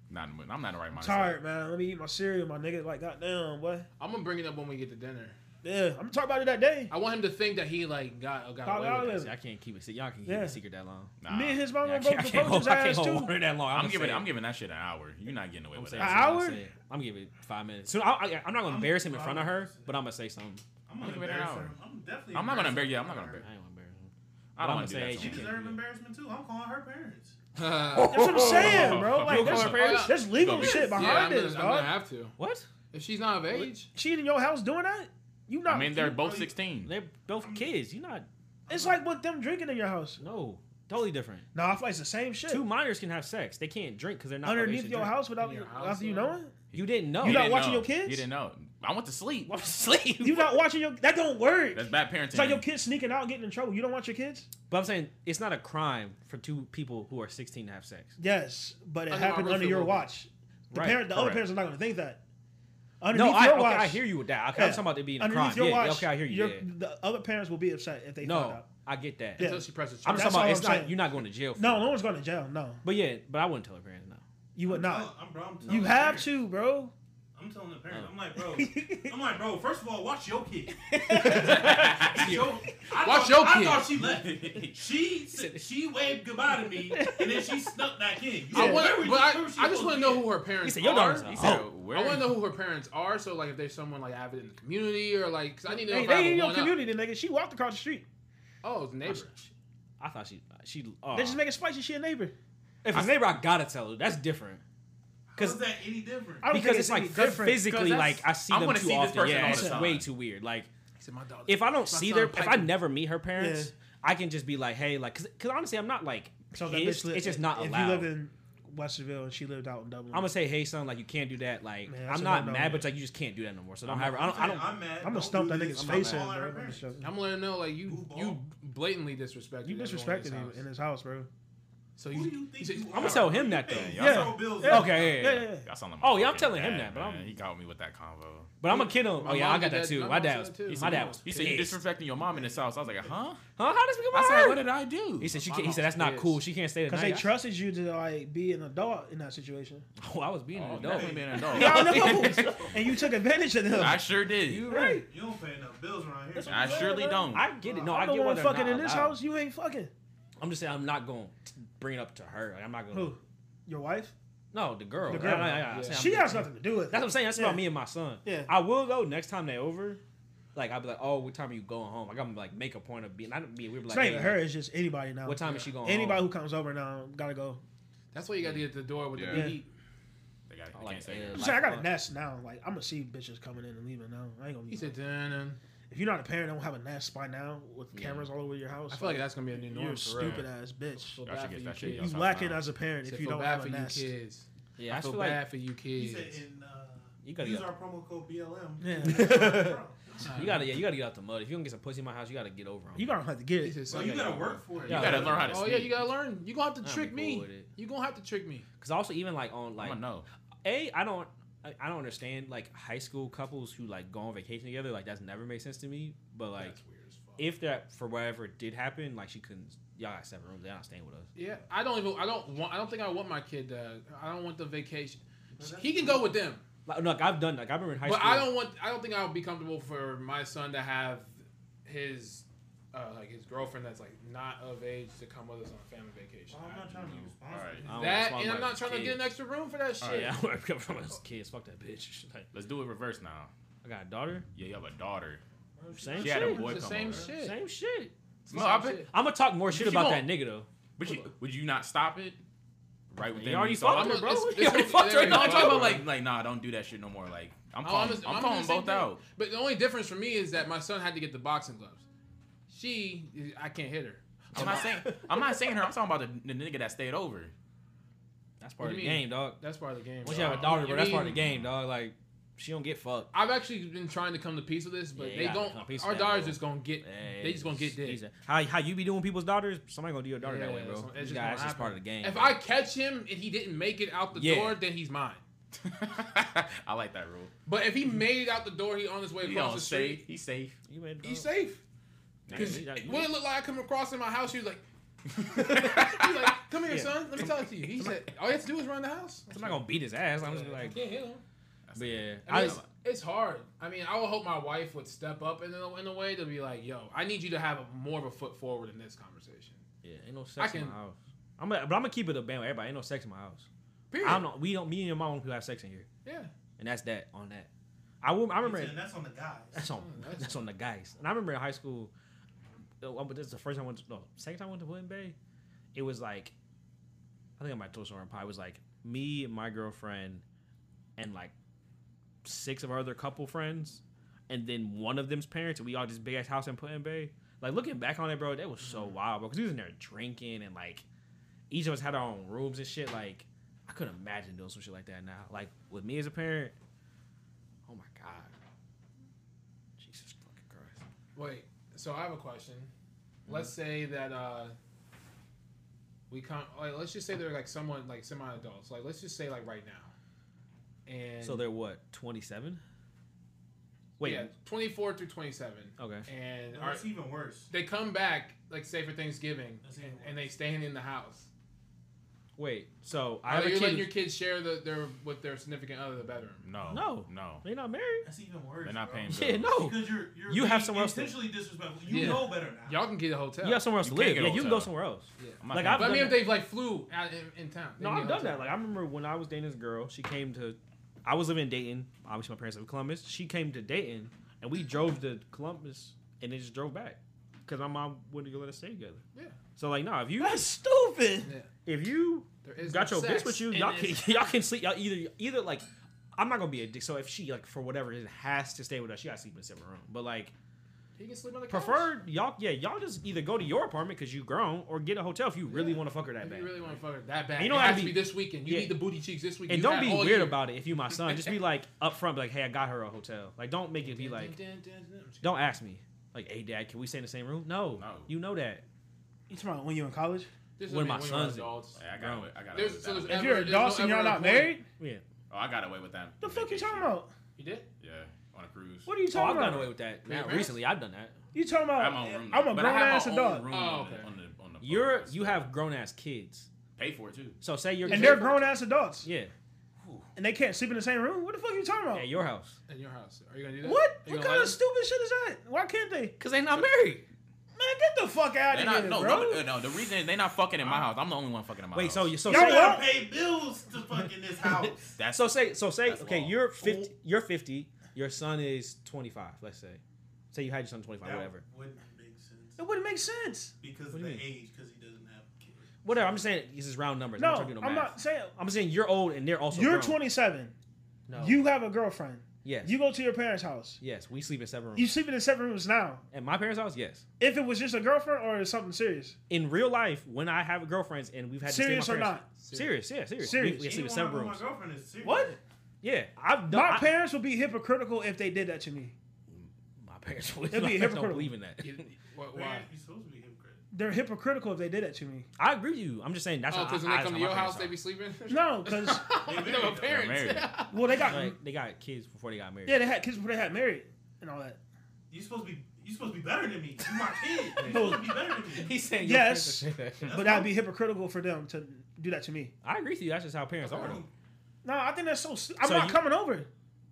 not. in- I'm not in the right mindset. tired, man. Let me eat my cereal, my nigga. Like, goddamn, what? I'm gonna bring it up when we get to dinner. Yeah, I'm talking about it that day. I want him to think that he like got got Got away away with with it. See, I can't keep it. se- Y'all can keep Yeah. it secret that long. Nah. Me and his mama Yeah, I broke can't, I the can't, his hold, I can't ass too. hold water that long. I'm gonna giving. say I'm giving that shit an hour. You're not getting away I'm with saying that. hour? something, I'm saying- I'm giving it five minutes. So I, I, I'm not gonna embarrass him in front of her, but I'm gonna say something. I'm gonna Look at it embarrass now. her. I'm definitely. I'm not gonna embarrassing embarrass. Yeah, I'm not her. gonna embarrass. I ain't gonna embarrass him. I'ma I don't want to say, do that. hey, to She you can't do deserves someone. it. embarrassment too. I'm calling her parents. Uh, That's what I'm saying, bro. You Like, gonna there's, call her there's, parents? legal Yeah, shit I'm behind yeah, I'm gonna, this, I'm gonna dog. have to. What? If she's not of age, She in your house doing that? You not? I mean, they're you- both 16. Hmm. They're Um, both kids. You not? It's like with them drinking in your house. No, totally different. Nah, I feel like it's the same shit. Two minors can have sex. They can't drink because they're not of age Underneath to your drink. house without In your you- house, after you yeah. knowing, You didn't know. You He not didn't watching know. your kids? You didn't know. I went to sleep. I'm asleep. you not watching your. That don't work. That's bad parenting. It's like your kids sneaking out, and getting in trouble. You don't want your kids? But I'm saying it's not a crime for two people who are 16 to have sex. Yes, but it Under my happened roof under it your won't be. watch. The Right, parent, the other correct. parents are not gonna think that. No, Underneath I, your okay, watch, I hear you with that. Okay, Yeah. I'm talking about it being a underneath crime. your yeah, watch, okay, I hear you. your- yeah. The other parents will be upset if they find No, out. I get that. Yeah. until she presses I'm That's charge. just talking all about it's I'm not. saying. You're not going to jail. For No, it. no one's going to jail. No, But yeah, but I wouldn't tell her parents no. you would not. I'm, bro, I'm telling You the have parents. to, bro. I'm telling the Oh. parents. I'm like, bro. I'm like, bro. First of all, watch your kid. Yo, I Watch thought, your I kid. thought she left. She said- she waved goodbye to me, and then she snuck back in. You I know, want, where was- but where was she I, I just supposed want to be know at? who her parents said, are. "Your daughter's I a He hoe." said, Oh. where? want to know who her parents are. So like, if there's someone like avid in the community or like, 'cause I need to know Hey, if I have they in a your one-up. community, nigga. She walked across the street. Oh, it's a neighbor. I thought she she. Uh, They just make it spicy. She a neighbor. if it's neighbor, I gotta tell her. That's different How is because that any different? I don't because think it's like any different. physically 'Cause like that's- I see I'm them gonna too see this often. person Yeah, all it's the time. way too weird. Like He said, "My daughter." if I don't my see son their, if I Piper." never meet her parents, Yeah. I can just be like, hey, like, cause, 'cause honestly, I'm not like So that pissed. bitch lived- it's just not if allowed. you live in Westerville and she lived out in Dublin, I'm gonna say, hey, son, like you can't do that. Like Man, that's I'm a not no-no, mad, but man. like you just can't do that no more. So don't have. I don't. I don't. I'm mad. I'm gonna Don't stump do that this. nigga's I'm face in. calling her bro. I'm parents. gonna show- I'm letting her know like you Who ball? you blatantly disrespected. You everyone in disrespected this him house. in his house, bro. So Who do you think said- you I'm are? gonna tell him that though. Yeah. Y'all Yeah. throw bills Yeah. out. Okay, yeah, Yeah, yeah. yeah, yeah. Y'all sound like Oh, my yeah, I'm fucking telling him dad, that, but man. I'm- He caught me with that convo. But I'm gonna kid him. My oh yeah, I mom got did that that- too. my My mom dad said was. that, too. My He said, dad "You- was. He said, "You pissed. disrespecting your mom in this house." I was like, "Huh?" Huh? How does it become I my said, her? "What did I do?" He said she My can't, he said mom's that's not pissed. cool. She can't stay the Because night. they I- trusted you to like be an adult in that situation. oh, I was being Oh, an adult. definitely being an adult. Y'all know, and you took advantage of them. I sure did. you right. You don't pay enough bills around here. I surely don't. I get it. No, I I'm the get why one they're fucking not in this allowed. house. You ain't fucking I'm just saying I'm not going to bring it up to her. Like, I'm not going. who? to Your wife? No, the girl. The girl. I- I- I- I said I'm She good. has nothing to do with it. That's what I'm saying. That's Yeah. about me and my son. Yeah. I will though. Next time they over, like I'll be like, oh, what time are you going home? Like I'm like make a point of being. I don't mean we were It's like, not hey, even like, her. It's just anybody now. What time is she going? Anybody home? who comes over now gotta go. That's why you got to get at the door with Yeah. the meat. They got. I like I uh, can't say that. that. Say, I got a fuck. nest now. Like I'm gonna see bitches coming in and leaving now. I ain't gonna. He Be said, "Dun, dun." if you're not a parent, don't have a nest by now with Yeah. cameras all over your house. I feel like that's gonna be a new you're norm. a for real. stupid ass bitch. Feel Y'all should bad for get you that shit. kids. You outside lacking now. as a parent Said, if you "Feel don't bad have a for you nest. kids. Yeah, I, I feel feel like bad for you He kids. said, in, uh, you gotta use get, our promo code Yeah. BLM. Yeah. you gotta yeah you gotta get out the mud. If you don't get some pussy in my house, you gotta get over on. You gonna have to get He it. said, So "Son, you gotta work for it. You gotta learn how to Oh yeah, sneak. you gotta learn. You gonna have to I'm trick cool me. with it. You gonna have to trick me. Because also even like on I'm like gonna know. a I don't I, I don't understand like high school couples who like go on vacation together. Like that's never made sense to me. But like That's weird as fuck. if that for whatever did happen, like she couldn't. Y'all got seven rooms. They're not staying with us. Yeah, I don't even. I don't want. I don't think I want my kid to. I don't want the vacation. But that's- He can go with them, Like, look, I've done like I remember in high but school. I don't want. I don't think I would be comfortable for my son to have his uh, like his girlfriend that's like not of age to come with us on a family vacation. Well, Oh, I'm not trying to be responsible. I don't that wanna and I'm spotlight not trying to get kids. an extra room for that shit. Oh, yeah, I want to come from those kids. Fuck that bitch. Like, Let's do it reverse now. I got a daughter. Yeah, you have a daughter. Oh, Same She shit. had a It's boy the come same over. shit. Same shit. It's the No, I same bet- shit. I'm gonna talk more shit But you about gon- that nigga though. But you, would you not stop it? Right within You already when saw fucked it? her, bro. It's- You it's- already fucked her. there No, I'm you go. talking about like, like, nah, don't do that shit no more. Like, I'm Oh, calling, just- I'm, I'm calling doing the same both thing. out. But the only difference for me is that my son had to get the boxing gloves. She, I can't hit her. I'm not saying, I'm not saying her. I'm talking about the, the nigga that stayed over. That's part What of do the you mean? game, dog. That's part of the game. Once you bro. have a daughter, You bro, that's part of mean- the game, dog. Like she don't get fucked. I've actually been trying to come to peace with this, but Yeah, they you gotta don't. come to peace Our with that, daughters bro. just gonna get. They just gonna get dick. Jeez. How how you be doing people's daughters? Somebody gonna do your daughter Yeah, that way, bro. it's- You it's gotta- That's just just, gonna happen. part of the game. If bro. I catch him and he didn't make it out the Yeah. door, then he's mine. I like that rule. But if he made it out the door, he on his way He across on the safe. street. He's safe. you made He's safe. Cause Yeah, you- what it looked like, I come across in my house. She was like, He's like, come here, son. Let me talk to you. He said, all you have to do is run the house. I'm not gonna beat his ass. I'm just I like, can't hit him. but yeah, I mean, I, it's, it's hard. I mean, I would hope my wife would step up in a, in a way to be like, yo, I need you to have a, more of a foot forward in this conversation. yeah, ain't no sex I in can- my house. I'm gonna, but I'm gonna keep it a band with everybody. Ain't no sex in my house. Period. I'm not. We don't. Me and your mom don't have sex in here, Yeah. and that's that on that. I will. I remember. And that's on the guys. That's on. Mm, that's- That's, on the guys. And I remember in high school. uh, um, This is the first time I went. To, no, second time I went to Wilton Bay. It was like, I think I might told someone pie. It was like me, my girlfriend, and like six of our other couple friends, and then one of them's parents. And we all just big ass house in Put in Bay. Like looking back on it, bro, that was Mm. so wild, bro. Because we was in there drinking and like each of us had our own rooms and shit. Like I couldn't imagine doing some shit like that now. Like with me as a parent, oh my god. Jesus fucking Christ. Wait. So I have a question. Mm-hmm. Let's say that uh, we come. Like, let's just say they're like someone like semi-adults. Like, let's just say like right now. And So they're what, 27? Wait. yeah, 24 through 27. Okay. And Or are, it's even worse. they come back like say for Thanksgiving, That's and, even worse. and they staying in the house. Wait. So Are I have you a Oh, letting kid. your kids share the, their with their significant other the bedroom? No. No. No. They not married? That's even worse. They're not bro. paying bills. Yeah, no. Because you're, you're You have being somewhere else to- intentionally disrespectful. You Yeah. know better now. Y'all can get a hotel. You have somewhere else You to live. can't Yeah, get a you can go hotel. somewhere else. I'm not Like, paying I've But I mean, done if they like flew out in, in town. No, they'd I've get done a that. hotel. Like I remember when I was dating this girl, she came to I was living in Dayton. Obviously my parents live in Columbus. She came to Dayton and we drove to Columbus and then just drove back. Because my mom wouldn't let us stay together. Yeah. So like no, if you That's stupid. Yeah. if you There is got no your sex bitch with you, in y'all can, this. y'all can sleep. Y'all either either like, I'm not gonna be a dick. So if she like for whatever reason has to stay with us, she gotta sleep in a separate room. But like He can sleep on the couch. preferred, y'all yeah, y'all just either go to your apartment because you grown or get a hotel if you really Yeah. want to fuck her that If bad. you really want to fuck her that bad, And you you don't don't it have has to to be be- this weekend. You yeah. need the booty cheeks this weekend. and You don't got be all weird year. about it. If you my son, just be like upfront, be like, hey, I got her a hotel. Like, don't make it be like, Dun, dun, dun, dun. don't ask me. Like, hey, dad, can we stay in the same room? No, No. you know that. Oh, You talking about when you in college? This is Where what I my mean, when you're son's at. adults. Hey, I got away. I got away There's- with so that. there's- one. If you're there's no adults and y'all ever a not point. married, Yeah. Oh, I got away with that. the on fuck you vacation. talking about? You did? Yeah, on a cruise. What are you Oh, I've talking done away about? with that. Your Now, parents? recently, I've done that. You talking about? I I'm, have my own room. a but I grown have my ass own adult, Room Oh, on the- okay. on the- on the You're boat. you have grown ass kids. pay for it too. So say you're and they're grown ass adults, Yeah, and they can't sleep in the same room. What the fuck are you talking about? at your house. In your house. Are you going to do that? What? You What gonna kind let of stupid shit is that? Why can't they? Man, Cause they not married. get the fuck out They of not, here, no, bro. no, no, the reason is they not fucking in my house. I'm the only one fucking in my Wait, house. so you so Y'all You say, want- gotta pay bills to fucking this house. that's so say so say That's okay, law. you're fifty. You're fifty. Your son is twenty five. Let's say, say you had your son twenty five. That Whatever. Wouldn't make sense It wouldn't make sense. because What of do the you mean? age, because he doesn't have kids. Whatever. I'm just saying this is round numbers. No, I'm not trying to do I'm math. not saying. I'm saying you're old and they're also. You're grown. 27. No. You have a girlfriend. Yes. You go to your parents' house. Yes. We sleep in separate rooms. You sleep in the separate rooms now. At my parents' house, yes. If it was just a girlfriend or something serious, In real life, when I have girlfriends and we've had to stay at my serious or parents- not, serious, yeah, serious. Serious. We, we sleep in Anyone separate with rooms. My girlfriend is serious. what? Yeah, I've done. My I- parents would be hypocritical if they did that to me. my parents would. It'd be my parents don't hypocritical. believe in that. You, what, why? Oh, Why? You're supposed to be a hypocrite. They're hypocritical if they did that to me. I agree with you. I'm just saying that's Oh, how because I- when they that's come how to my your house, parents are. they be sleeping? No, because They They're married, though. parents. well, they got Like, they got kids before they got married. yeah, they had kids before they had married and all that. You're supposed to be. You're supposed to be better than me. You're my kid. You're supposed to be better than me. He's saying your Yes. parents That's But why- that'd be hypocritical for them to do that to me. I agree with you. That's just how parents are. though. No, I think that's so. stu- I'm So not you- coming over.